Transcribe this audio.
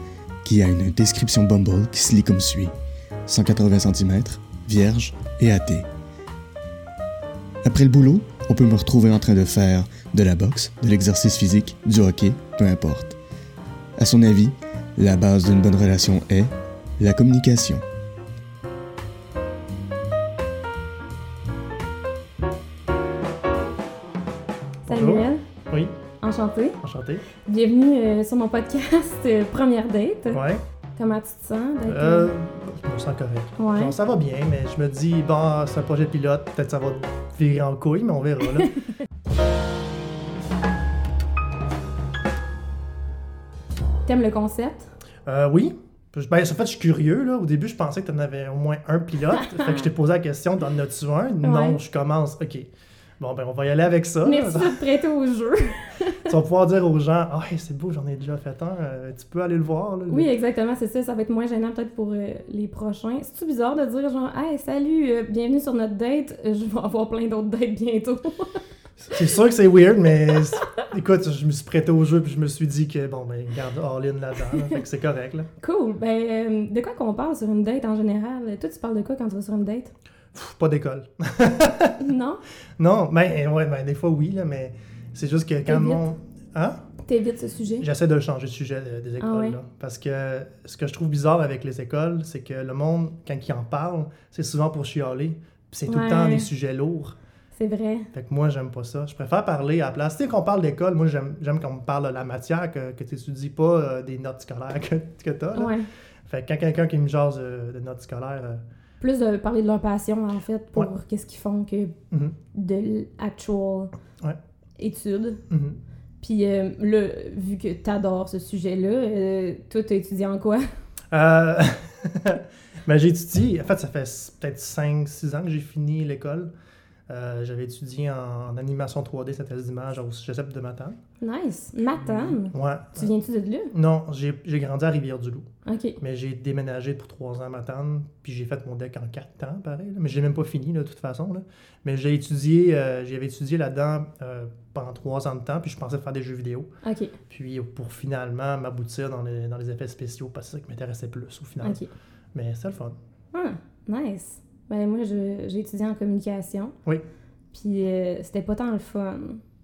qui a une description Bumble qui se lit comme suit 180 cm, vierge et athée. Après le boulot, on peut me retrouver en train de faire de la boxe, de l'exercice physique, du hockey, peu importe. À son avis, la base d'une bonne relation est la communication. Samuel, Oui, enchantée. enchanté. Bienvenue euh, sur mon podcast euh, Première Date. Ouais. Comment tu te sens? d'être, Euh, je me sens correct. Ouais. Genre, ça va bien, mais je me dis, bon, c'est un projet pilote, peut-être ça va virer en couille, mais on verra. Là. T'aimes le concept? Euh, oui. Je- Ben, en fait, je suis curieux. Là. Au début, je pensais que tu en avais au moins un pilote. fait que je t'ai posé la question, t'en as-tu un? Non, Ouais. je commence. OK. Bon, ben, on va y aller avec ça. là. Merci de te prêter au jeu. Tu vas pouvoir dire aux gens, ah, c'est beau, j'en ai déjà fait un. euh, tu peux aller le voir. Là, Oui, exactement, c'est ça. Ça va être moins gênant peut-être pour euh, les prochains. C'est-tu bizarre de dire genre « Hey, salut, euh, bienvenue sur notre date. Euh, Je vais avoir plein d'autres dates bientôt. C'est sûr que c'est weird, mais c'est- écoute, je me suis prêté au jeu puis je me suis dit que, bon, ben, garde all-in là-dedans. là. Fait que c'est correct. Là. » Cool! Ben, euh, de quoi qu'on parle sur une date en général? Toi, tu parles de quoi quand tu vas sur une date? Pff, pas d'école. non? Non, mais ouais, ben, des fois oui, là, mais c'est juste que quand T'évites? mon. Hein? T'évites ce sujet? J'essaie de changer de sujet euh, des écoles. Ah ouais? là, parce que ce que je trouve bizarre avec les écoles, c'est que le monde, quand il en parle, c'est souvent pour chialer. Puis c'est tout le temps Ouais. des sujets lourds. C'est vrai. Fait que moi, j'aime pas ça. Je préfère parler à la place. Tu sais, qu'on parle d'école, moi, j'aime j'aime qu'on me parle de la matière, que, que tu étudies pas euh, des notes scolaires que, que t'as. là. Ouais. Fait que quand quelqu'un qui me jase euh, de notes scolaires, euh, Plus de parler de leur passion, en fait, pour Ouais. qu'est-ce qu'ils font que Mhm. de l'actual Ouais. étude. mhm. Puis euh, là, vu que t'adores ce sujet-là, euh, toi, t'as étudié en quoi? Euh... ben, j'ai étudié, en fait, ça fait s- peut-être 5-6 ans que j'ai fini l'école. Euh, j'avais étudié en, en animation 3D, synthèse d'image au cégep de Matane. Nice! Matane! Ouais. Tu viens-tu de là? Non, j'ai j'ai grandi à Rivière-du-Loup, OK. mais j'ai déménagé pour 3 ans à Matane, puis j'ai fait mon deck en 4 ans, pareil. là. Mais j'ai même pas fini, là, de toute façon. là. Mais j'ai étudié, euh, j'avais étudié là-dedans euh, pendant 3 ans de temps, puis je pensais faire des jeux vidéo. OK. Puis pour finalement m'aboutir dans les, dans les effets spéciaux, parce que c'est ça qui m'intéressait plus au final. OK. Mais c'est le fun. Ah, nice! Ben moi, je- j'ai étudié en communication. Oui. Puis euh, c'était pas tant le fun.